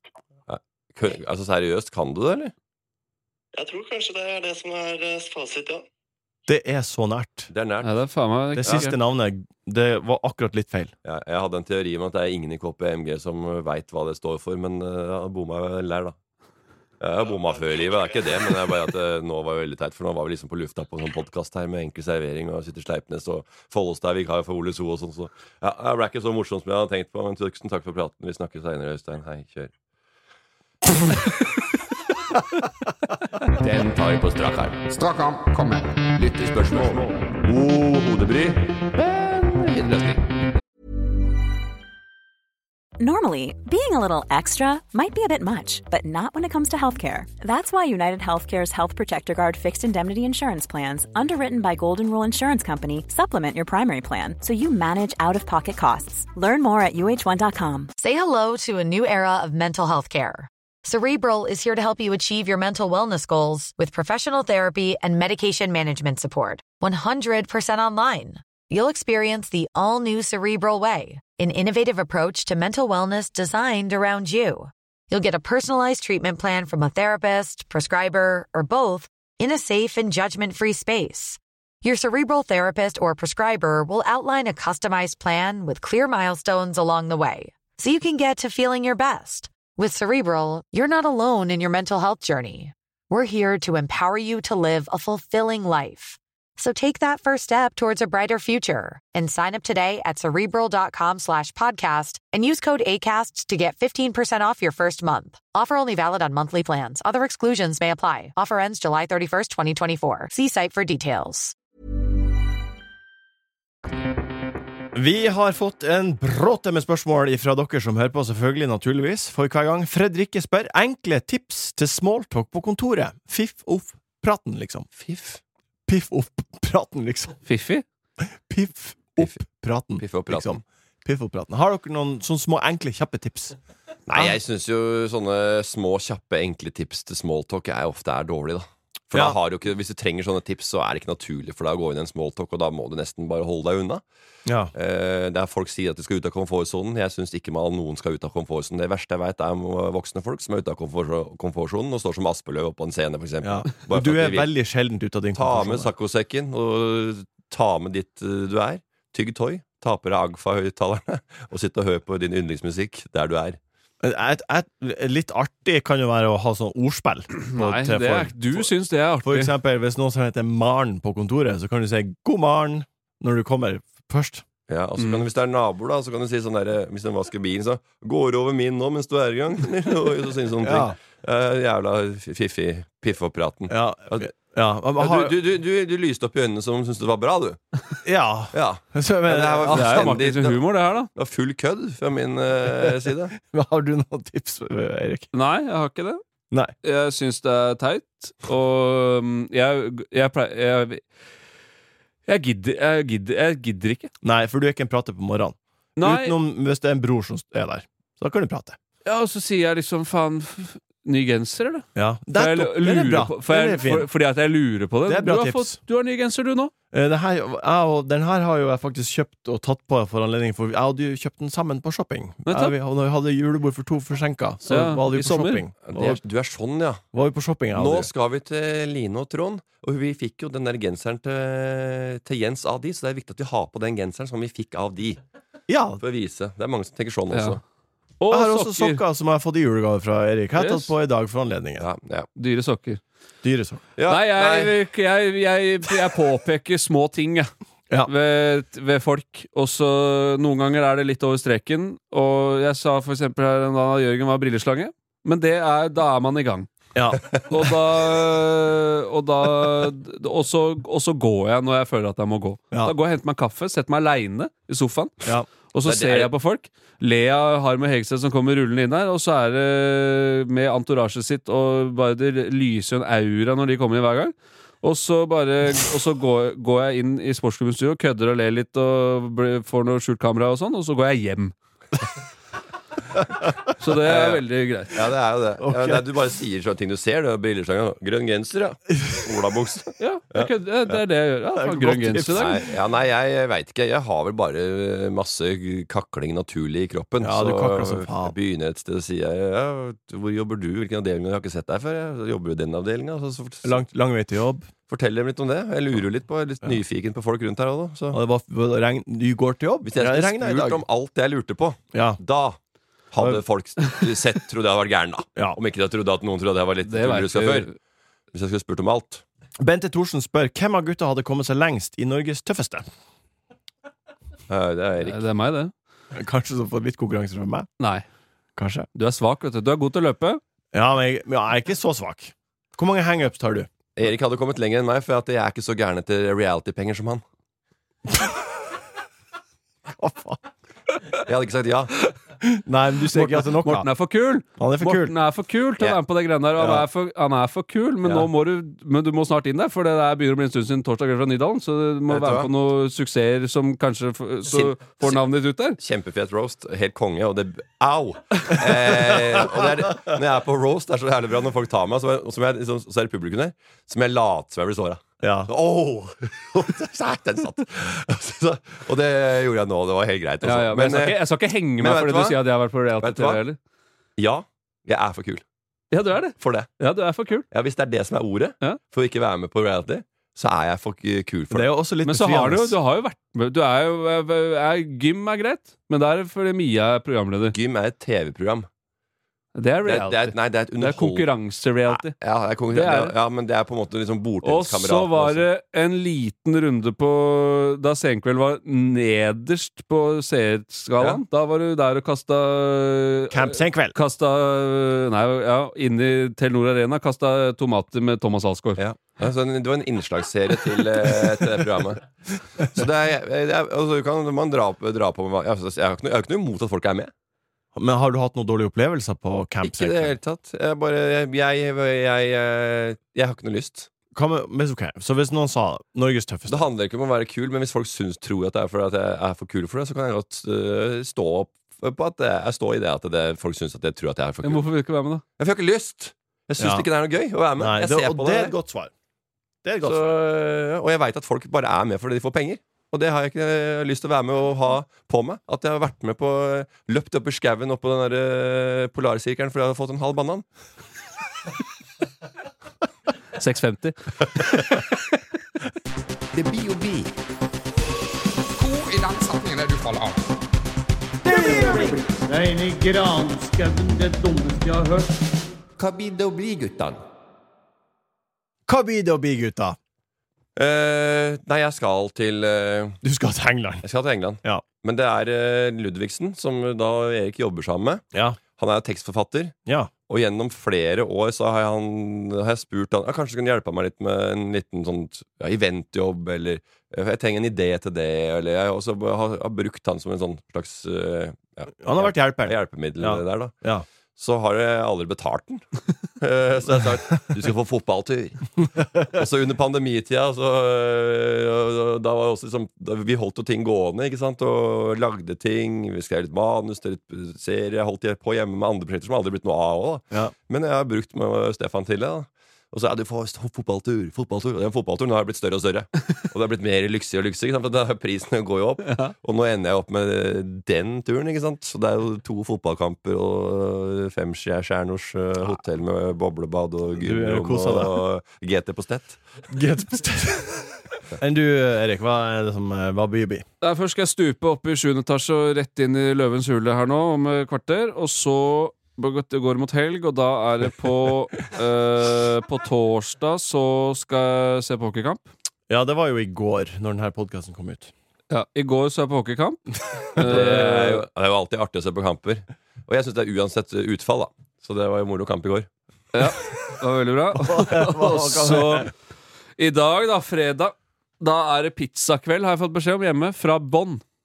jeg. Kø- Altså Seriøst, kan du det, eller? Jeg tror kanskje det er det som er eh, fasit, ja. Det er så nært. Det er nært. Ja, det er faen meg Det siste navnet det var akkurat litt feil. Ja, jeg hadde en teori om at det er ingen i KPMG som veit hva det står for, men eh, jeg bomma lær, da. Jeg har bomma før i livet, det er ikke det, men det er bare at eh, nå var det veldig teit. For nå var vi liksom på lufta på en sånn podkast her med enkel servering, og sitter Sleipnes og Follestad er vikar for Ole So og sånn, så ja, Det ble ikke så morsomt som jeg hadde tenkt på, men tusen takk for praten. Vi snakkes seinere, Øystein. Hei, kjør. Den tar vi på strak arm. Strak arm, kom med. Lytt til spørsmål. God hodebry, men fin løsning. Normally, being a little extra might be a bit much, but not when it comes to healthcare. That's why United Healthcare's Health Protector Guard fixed indemnity insurance plans, underwritten by Golden Rule Insurance Company, supplement your primary plan so you manage out of pocket costs. Learn more at uh1.com. Say hello to a new era of mental health care. Cerebral is here to help you achieve your mental wellness goals with professional therapy and medication management support. 100% online. You'll experience the all new Cerebral way, an innovative approach to mental wellness designed around you. You'll get a personalized treatment plan from a therapist, prescriber, or both in a safe and judgment free space. Your cerebral therapist or prescriber will outline a customized plan with clear milestones along the way so you can get to feeling your best. With Cerebral, you're not alone in your mental health journey. We're here to empower you to live a fulfilling life. So take that first step towards a brighter future and sign up today at cerebral.com slash podcast and use code ACAST to get 15% off your first month. Offer only valid on monthly plans. Other exclusions may apply. Offer ends July 31st, 2024. See site for details. Vi har fått en bråte med spørsmål fra dere som hører på, selvfølgelig, naturligvis, for hver gang Fredrikke spør enkle tips til smalltalk på kontoret. Fiff-off-praten, liksom. Fiff? Piff-off-praten, liksom. Fiffi? Piff-opp-praten, Piff opp praten. liksom. Piff-opp-praten. Har dere noen sånne små, enkle, kjappe tips? Nei, jeg syns jo sånne små, kjappe, enkle tips til smalltalk er ofte er dårlig, da. For Ja. da har du ikke, Hvis du trenger sånne tips, så er det ikke naturlig for deg å gå inn i en smalltalk, og da må du nesten bare holde deg unna. Ja. Eh, der folk sier at de skal ut av komfortsonen. Jeg syns ikke man, noen skal ut av komfortsonen. Det verste jeg veit, er om, eh, voksne folk som er ute av komfort- komfortsonen og står som Aspeløv oppå en scene, f.eks. ja. Du er veldig sjeldent ute av din Ta med komfortsone. saccosekken og ta med dit eh, du er. Tygg toy. Ta på deg Agfa-høyttalerne og sitt og hør på din yndlingsmusikk der du er. Et- et- Litt artig kan jo være å ha sånn ordspill. på- Nei, til det er, folk. du syns det er For artig. eksempel, hvis noen som heter Maren på kontoret, så kan du si 'god morgen' når du kommer først. Ja, og så Mm. kan, du- Hvis det er naboer, da, så kan du si sånn der, eh, Hvis de vasker bilen, så 'Går du over min nå mens du er i gang?' og så sier sånne Ja. ting. Eh, jævla fiffig piff-opp-praten. Ja, Altså- ja, man Ja, har, du, du, du, du lyste opp i øynene som om du syntes det var bra, du. ja. Ja. Så, Men men, det her var, Det er jo fullstendig- Martins humor, det her, da. det var full kødd fra min eh, side. har du noen tips, Erik? Nei, jeg har ikke det. Nei. Jeg syns det er teit, og mm, jeg, jeg pleier jeg, jeg, gidder, jeg, gidder, jeg gidder ikke. Nei, for du er ikke en prater på morgenen. Nei, Utenom hvis det er en bror som er der. Så da kan du prate. ja, og så sier jeg liksom faen f- Ny genser, eller? Ja, For jeg Nettopp. lu- Den er bra. lurer på, for Den jeg, er fin. for, fordi at jeg lurer på det. Det er bra du, har tips. fått, du har ny genser, du nå? Eh, det her, ja, og den her har jo jeg faktisk kjøpt og tatt på for anledning, for jeg og du kjøpte den sammen på shopping. Nettopp. Ja, vi, og når vi hadde julebord for to forsinka, så Ja, var, i vi på sommer. shopping. Det er, du er sånn, ja. var vi på shopping. jeg og Nå du. skal vi til Line og Trond, og vi fikk jo den der genseren til, til Jens av de, så det er viktig at vi har på den genseren som vi fikk av de. Ja, For å vise. Det er mange som tenker sånn også. Ja. Og Jeg har sokker. også sokker som jeg har fått i julegave fra Erik. Jeg har tatt Yes. på i dag for anledningen. Ja, ja. Dyre sokker. Dyre sokker. Ja, nei, jeg, jeg, jeg, jeg påpeker små ting, jeg. Ja. Ved, ved folk. Og så noen ganger er det litt over streken. Og jeg sa for eksempel her en dag at Jørgen var brilleslange. Men det er, da er man i gang. Ja. Og da Og, da, og, så, og så går jeg når jeg føler at jeg må gå. Ja. Da går jeg og henter meg kaffe, setter meg aleine i sofaen. Ja. Og så Det er- ser jeg på folk. Lea har med Hegseth som kommer rullende inn der, og så er det med entourasjet sitt, og bare det lyser jo en aura når de kommer inn hver gang. Og så, bare, og så går, går jeg inn i sportsklubbens studio, kødder og ler litt og blir- får noe skjult kamera og sånn, og så går jeg hjem. Så det er veldig greit. Ja, det er jo det. Ok. Ja, det er, du bare sier sånne ting du ser. det er Brilleslanga. Grønn genser, ja. Olabukse. Ja, jeg kødder, det er det jeg gjør. Ja, er faen, et godt grønn genser i dag. Nei, ja, nei, jeg veit ikke. Jeg har vel bare eh, masse kakling naturlig i kroppen. Ja, du kakler som så faen. jeg begynner et sted og sier ja, 'Hvor jobber du? Hvilken avdeling?' Jeg har ikke sett deg før. Jeg Så jobber du i den avdelinga. Så, så, så Lang, lang vei til jobb. fortell dem litt om det. Jeg lurer jo litt på, jeg er litt nyfiken på folk rundt her òg, så Og det var, var regn, du går til jobb. Hvis jeg Ja, det skulle regnet i dag. spurt om alt jeg lurte på, Ja. da hadde folk sett trodde jeg hadde vært gæren, da. Ja. Om ikke de trodde at noen trodde jeg var litt Det vet tulleruska før. du. Hvis jeg skulle spurt om alt. Bente Thorsen spør hvem av gutta hadde kommet seg lengst i Norges tøffeste. Eh, Det er Erik. Det er meg, det. Kanskje som får litt konkurranse fra meg. Nei. Kanskje. Du er svak, vet du. Du er god til å løpe. Ja, men jeg, men jeg er ikke så svak. Hvor mange hangups tar du? Erik hadde kommet lenger enn meg, for at jeg er ikke så gæren etter reality-penger som han. Hva faen? Jeg hadde ikke sagt ja. Nei, men du ser ikke at det er nok. Morten Da. er for kul! Han er for kul. Morten er for kul til å Ja. være med på det greiene der. og Han, Ja. er, for, han er for kul, men Ja. nå må du Men du må snart inn der, for det der begynner å bli en stund siden torsdag kveld fra Nydalen. Så du må Vet du være hva? med på noen suksesser som kanskje f så Sin- får navnet ditt ut der. Kjempefet roast. Helt konge, og det Au! Eh, og det er, når jeg er på roast, det er så jævlig bra når folk tar meg, så, og som jeg, liksom, så er det publikum der, som jeg later som jeg blir såra. Ja. Åh! Der, den satt! Så- og det gjorde jeg nå. Det var helt greit. altså. Ja, ja, men jeg, skal eh, ikke, jeg skal ikke henge men meg vet fordi du du hva? sier at jeg har vært på Vet du reality-TV. hva? eller? eh, ja, jeg er for kul Ja, du er det. for det. Ja, du er for kul. Ja, hvis det er det som er ordet Ja. for å ikke være med på reality, så er jeg for k- kul for Det er det. jo også litt Men så har du, befriende. jo- du har jo vært med Du er jo er- er, Gym er greit, men det er fordi Mia er programleder. Gym er et TV-program. Det er Det, er- reality. det, er- nei, det er et Det er underhold... konkurranse-reality. Ja, det er konkurran- Det er det. ja, men det er på en måte liksom Og bordtenniskameratene så var også. det en liten runde på Da Senkveld var nederst på seerskalaen. Da var du der og kasta Camp Senkveld. Kasta eh, Nei, ja, inn i Telenor Arena. Kasta tomater med Thomas Alsgaard. Ja. Ja, så det var en innslagsserie til, eh, til det programmet. Så det er, det er altså, kan man dra, på- dra på med hva- altså, Jeg har ikke noe- jeg har ikke noe imot at folk er med. Men har du hatt noen dårlige opplevelser på Camp Ikke i det Senkveld? hele tatt. Jeg, bare, jeg, jeg, jeg, eh, jeg har ikke noe lyst. Hva med- men ok, Så hvis noen sa Norges Det tøffeste handler ikke om å være kul, men hvis folk syns, tror at, det er for, at jeg er for kul for det, så kan jeg godt eh, stå opp på at jeg, jeg står i det at det, folk syns at jeg tror at jeg er for Men kul. hvorfor vil du ikke være med, da? Ja, for Jeg får ikke lyst! Jeg syns Ja. ikke det er noe gøy å være med. Nei, jeg det, ser og på det det. er et godt svar. Det er et godt Så, svar. og jeg veit at folk bare er med fordi de får penger. Og det har jeg ikke eh, lyst til å være med og ha på meg. At jeg har vært med på eh, løpt opp i skauen oppå den der eh, polarsirkelen fordi jeg hadde fått en halv banan. 650. Det blir jo vi. Hvor i den setningen er det du faller av? Det er inne i granskauen det dummeste jeg har hørt. Hva blir det å bli, guttan? Hva blir det å bli, gutta? Eh, nei, jeg skal til eh, Du skal til England. Jeg skal til England. Ja. Men det er eh, Ludvigsen, som da Erik jobber sammen med. Ja. Han er tekstforfatter. Ja. Og gjennom flere år så har, han, har jeg spurt han ja, Kanskje du kan hjelpe meg litt med en liten sånn ja, eventjobb, eller eh, Jeg trenger en idé til det, eller jeg også har, har brukt han som en sånn slags eh, ja, Han har vært hjelperen. hjelpemiddel Ja. der, da. Ja. Så har jeg aldri betalt den. Eh, så jeg har sagt du skal få fotballtur. og så under pandemitida, så eh, og da var det også liksom da, Vi holdt jo ting gående, ikke sant, og lagde ting. Vi skrev litt manus til litt serie. Jeg holdt på hjemme med andre prosjekter som aldri blitt noe av òg, da. Ja. Men jeg har brukt med Stefan til det. da. Og så er det for- fotballtur, fotballtur. Og den fotballturen har blitt større og større. Og det har blitt mer lyksig og lyksig, ikke sant? for da- prisene går jo opp. Og nå ender jeg opp med den turen. ikke sant? Så det er jo to fotballkamper og femstjerners eh, hotell med boblebad og Du er gymrom kosa deg. og GT på stett. Get Enn du, Erik, hva er det som eh, Hva blir bli? Ja, Først skal jeg stupe opp i 7. etasje og rett inn i Løvens hule her nå om et kvarter. Og så går det mot helg, og da er det på eh, På torsdag så skal jeg se på hockeykamp. Ja, det var jo i går, når denne podkasten kom ut. Ja, I går så jeg på hockeykamp. Det er, Eh, jo, det er jo alltid artig å se på kamper. Og jeg syns det er uansett eh, utfall, da. Så det var jo moro kamp i går. ja, det var veldig bra. Og så i dag, da, fredag, da er det pizzakveld, har jeg fått beskjed om hjemme, fra Bonn,